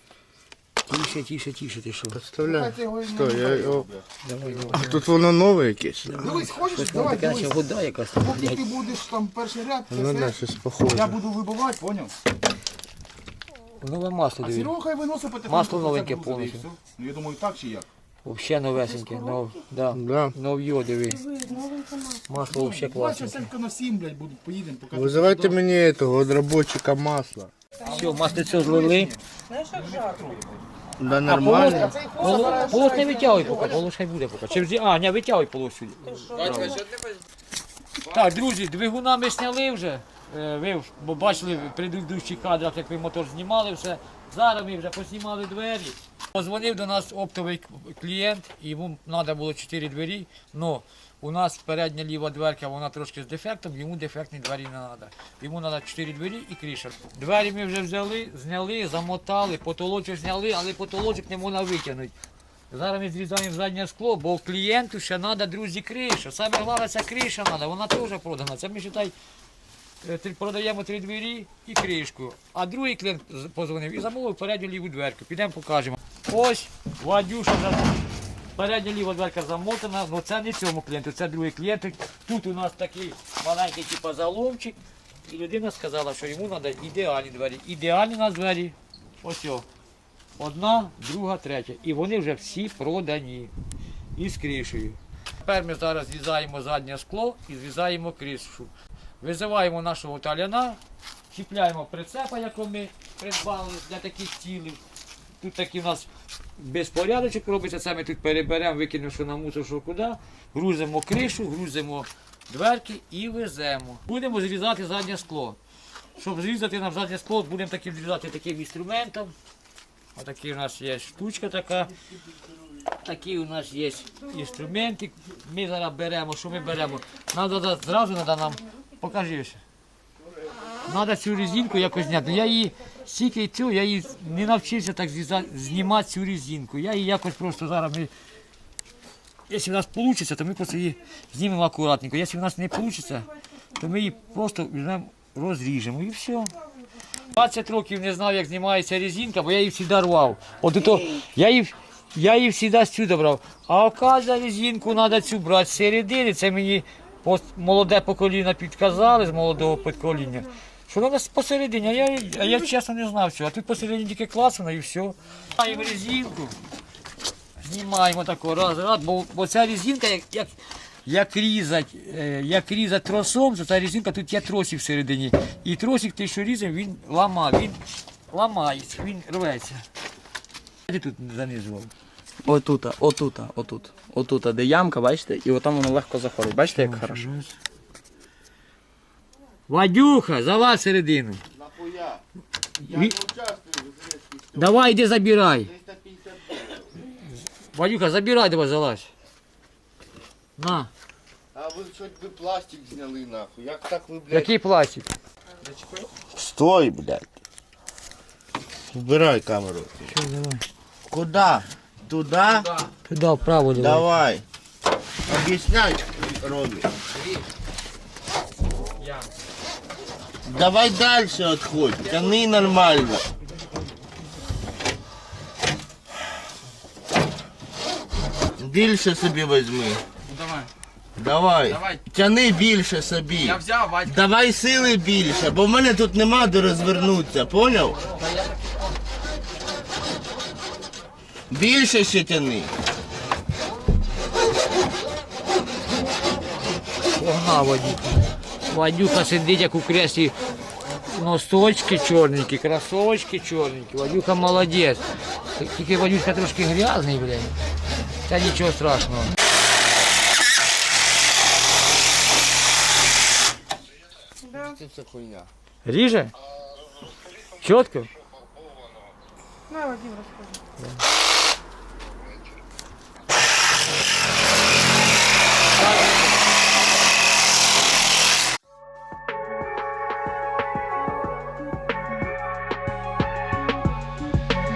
Тише, тише, тише, ти що? Представляю. Стой, я його... А тут воно нове якесь. Дивись, хочеш, давай, така дивись. ще вода якась там, Поки блядь. ти будеш там перший ряд, це Ну да, все, щось похоже. я буду вибивати, поняв? Нове масло, А диви. Серега хай виносить потихоньку. Масло новеньке повністю. Ну я думаю, так чи як? Взагалі новесеньке, нов, да. Да. Нов'йо, диви. Масло взагалі Бачиш, класне. на 7, блядь, буду, поїдемо, покажу. Визивайте мені этого, от робочика масла. Все, маслицо злили. Да нормально. Полос, полос не витягуй поки, полос хай буде поки. Чи. А, не витягуй полос сюди. Так, друзі, двигуна ми сняли вже. Е, Ви ж бо бачили в предыдущих кадрах, як ви мотор знімали все. Зараз ми вже поснімали двері. Позвонив до нас оптовий клієнт, йому треба було 4 двері. Но у нас передня ліва дверка, вона трошки з дефектом, йому дефектні двері не треба. Йому треба 4 двері і криша. Двері ми вже взяли, зняли, замотали, потолочок зняли, але потолочок не можна витягнути. Зараз ми зрізаємо заднє скло, бо клієнту ще треба, друзі, криша. Саме головне це криша треба, вона теж продана. Це ми вважай, три- продаємо три двері і кришку. А другий клієнт позвонив і замовив передню ліву дверку. Підемо покажемо. Ось Вадюша передня ліва дверка замотана, але це не цьому клієнту, це другий клієнт. Тут у нас такий маленький типу, заломчик. І людина сказала, що йому треба ідеальні двері. Ідеальні у нас двері. Ось. Одна, друга, третя. І вони вже всі продані. І з кришею. Тепер ми зараз зрізаємо заднє скло і зрізаємо кришу. Визиваємо нашого таляна, чіпляємо прицепа, якого ми придбали для таких цілей. Тут такий у нас безпорядочок робиться, це ми тут переберемо, викинемо, що на мусор, що куди. Грузимо кришу, грузимо дверки і веземо. Будемо зрізати заднє скло. Щоб зрізати нам заднє скло, будемо таким зрізати таким інструментом. Отакий у нас є штучка така. Такі у нас є інструменти. Ми зараз беремо, що ми беремо? Да- зразу треба нам. Покажи ще. Треба цю резинку якось зняти. Я її стільки цю, я її не навчився так знімати цю резинку. Я її якось просто зараз ми. Якщо в нас вийде, то ми просто її знімемо акуратненько. Якщо в нас не вийде, то ми її просто розріжемо і все. 20 років не знав, як знімається резинка, бо я її завжди рвав. От ото, я її, я її завжди сюди брав. А оказа резинку треба цю брати середини. Це мені пос- молоде покоління підказали з молодого покоління. Що треба посередині, а я, а я чесно не знав цього. А тут посередині тільки класано і все. Маємо резинку. Знімаємо тако раз, раз, бо, бо ця резинка, як, як, як різать, е, як різать тросом, то ця резинка тут є тросик всередині. І тросик ти що різав, він ламав, він ламається, він рветься. Ти тут занизував. Отута, отута, отут. Отута, де ямка, бачите, і отам воно легко заходить. Бачите, як хорошо? Вадюха, залазь середину. Нахуя? Я не участвую в зрезці. Давай іди забирай. 350 Вадюха, забирай, давай залазь. На, А ви хоч би пластик зняли нахуй. Як так ви, блядь? який пластик? Стой, блядь. Вбирай камеру. Що, давай. Куда? Туда? Туди вправо давай. Давай. Объясняй, Роме. Давай дальше отходь. Тяни нормально. Більше собі візьми. Давай. Давай. Давай. Тяни більше собі. Я взяв. Давай сили більше, бо в мене тут нема де розвернутися, поняв? Більше ще тяни. Погнав Вадюка. Вадюка сидить як у креслі. Носочки чорненькі, кросовочки чорненькі. Вадюка молодець. Тільки Вадюшка трошки грязний, блядь. Та нічого страшного. Це все хуйня. Ріже? Чітко? На, Вадим, расскажу. I